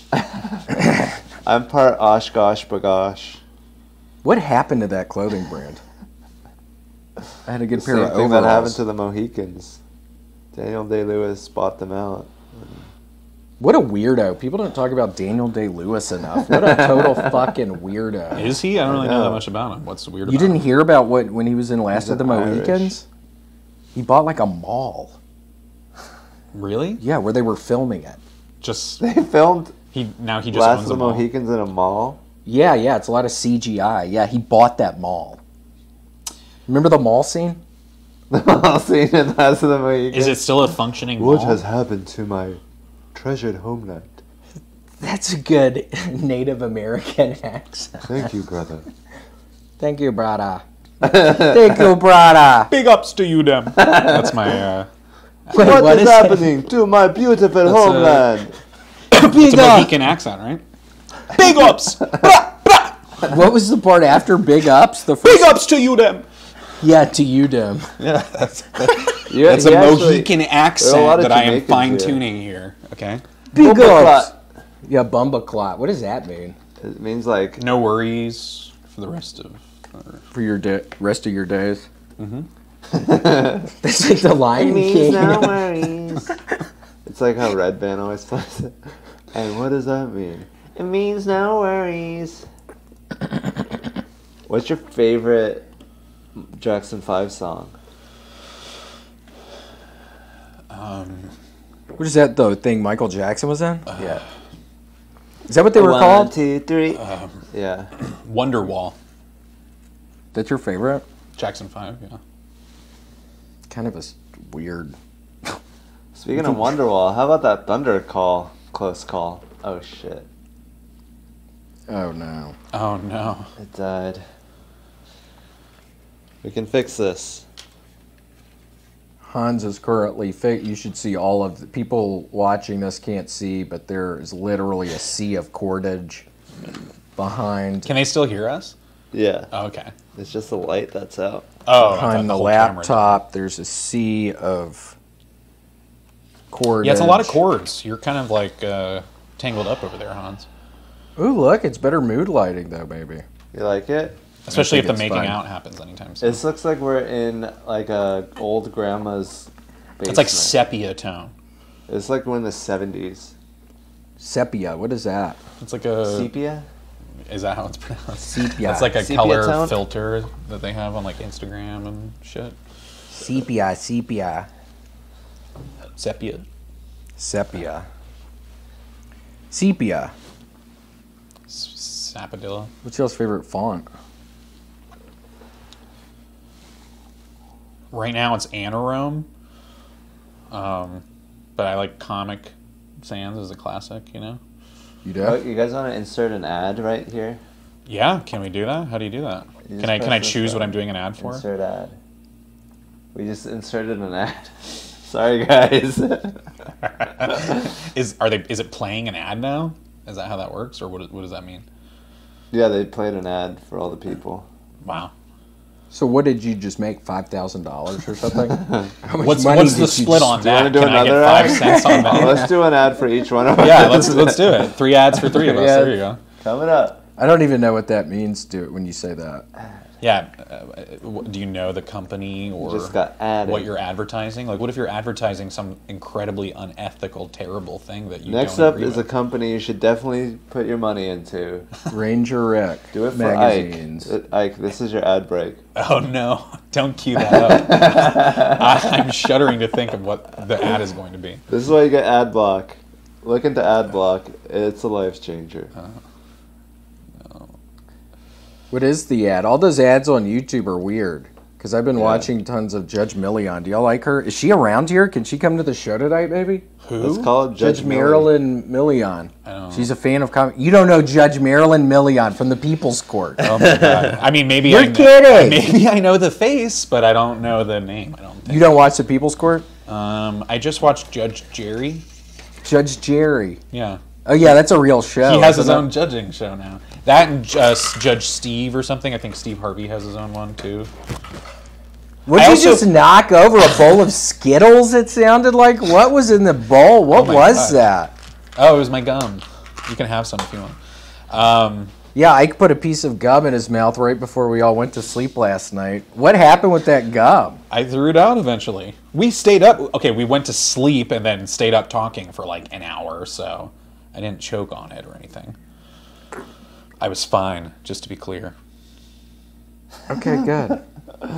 I'm part OshKosh B'gosh. What happened to that clothing brand? I had a good The pair same of thing that happened to the Mohicans. Daniel Day Lewis bought them out. What a weirdo. People don't talk about Daniel Day Lewis enough. What a total fucking weirdo. Is he? I don't really know that much about him. What's weird? You about didn't him? hear about what when he was in Last He's of the Irish. He bought like a mall. really? Yeah, where they were filming it. Just They filmed he now he just Last owns of the them all. Mohicans in a mall. Yeah, yeah, it's a lot of CGI. Yeah, he bought that mall. Remember the mall scene? The mall scene in Last of the Mohicans. Is it still a functioning What mall? has happened to my treasured homeland? That's a good Native American accent. Thank you, brother. Thank you, brother. Thank you, brother. Big ups to you, them. That's my. Uh, Wait, what is, it? happening to my beautiful a- homeland? it's Big a up. Mohican accent, right? Big ups. What was the part after Big Ups? The first, Big ups to you, them. Yeah, to you, Dim. Yeah, That's a he actually- Mohican there are a accent that I am fine tuning here. Okay. Big Bumba Ups. Yeah, Bumba Clot. What does that mean? It means like No worries for the rest of. Or- For your da- rest of your days? Mm-hmm. That's like the Lion King. worries. it's like how Red Band always plays it. And what does that mean? It means no worries. What's your favorite Jackson 5 song? Um, What is that, the thing Michael Jackson was in? Yeah. Is that what they were One, called? two, three. yeah. Wonderwall. That's your favorite? Jackson Five. Yeah. Kind of a weird. Speaking of Wonderwall, how about that Thunder call? Close call. Oh shit. Oh, no. Oh no. It died. We can fix this. Hans is currently fi- you should see all of the people watching this can't see, but there is literally a sea of cordage behind Can they still hear us? Yeah. Oh, okay. It's just the light that's out. Oh, I thought behind the laptop. There's a sea of cords. Yeah, it's a lot of cords. You're kind of like uh, tangled up over there, Hans. Ooh, look, it's better mood lighting though, baby. You like it? Especially if the making fine. out happens anytime soon. This looks like we're in like a old grandma's basement. It's like sepia tone. It's like we're in the seventies. Sepia, what is that? It's like a. Sepia? Is that how it's pronounced? Sepia. It's like a Sepia color tone? filter that they have on like Instagram and shit. sepia, sepia, Sepia. sepia, sepia. S- Sapadilla. What's y'all's favorite font? Right now it's Anarome. Um, but I like Comic Sans as a classic, you know? You do? Oh, you guys want to insert an ad right here? Yeah, can we do that? How do you do that? You Can I can I press this choose what. I'm doing an ad for? Insert ad. We just inserted an ad. Sorry, guys. Is are they is it playing an ad now? Is that how that works, or what? What does that mean? yeah, they played an ad for all the people. Wow. So what did you just make? Five thousand dollars or something? How much What's money what's the did you split just- on Do you want that? to do Can I get another five ad? cents on that? let's do an ad for each one of us. yeah, let's let's do it. Three ads for three of us. Yeah. There you go. Coming up. I don't even know what that means. Do it when you say that. Yeah. Uh, do you know the company or Just got added. what you're advertising? Like, what if you're advertising some incredibly unethical, terrible thing that you Next don't up agree is a company you should definitely put your money into. Ranger Rick. Do it for magazines. Ike. Uh, Ike, this is your ad break. Oh no! Don't cue that up. I, I'm shuddering to think of what the ad is going to be. This is why you get ad block. Look into ad block. It's a life changer. What is the ad? All those ads on YouTube are weird. Because I've been watching tons of Judge Milian. Do y'all like her? Is she around here? Can she come to the show tonight, maybe? Let's call it Judge, Judge, Marilyn. Marilyn Milian. She's a fan of comedy. You don't know Judge Marilyn Milian from the People's Court. Oh my god! I mean, maybe You're I kn- kidding. Maybe I know the face, but I don't know the name. I don't think. You don't watch the People's Court? Um, I just watched Judge Jerry. Judge Jerry. Yeah, Oh yeah, that's a real show. he has his own judging show now. That and just Judge Steve or something. I think Steve Harvey has his own one too. Would I you also- just knock over a bowl of Skittles? It sounded like. What was in the bowl? What Oh was God. that? Oh, it was my gum. You can have some if you want. Um, Yeah, Ike put a piece of gum in his mouth right before we all went to sleep last night. What happened with that gum? I threw it out eventually. We stayed up. Okay, we went to sleep and then stayed up talking for like an hour or so. I didn't choke on it or anything. I was fine, just to be clear. Okay, good.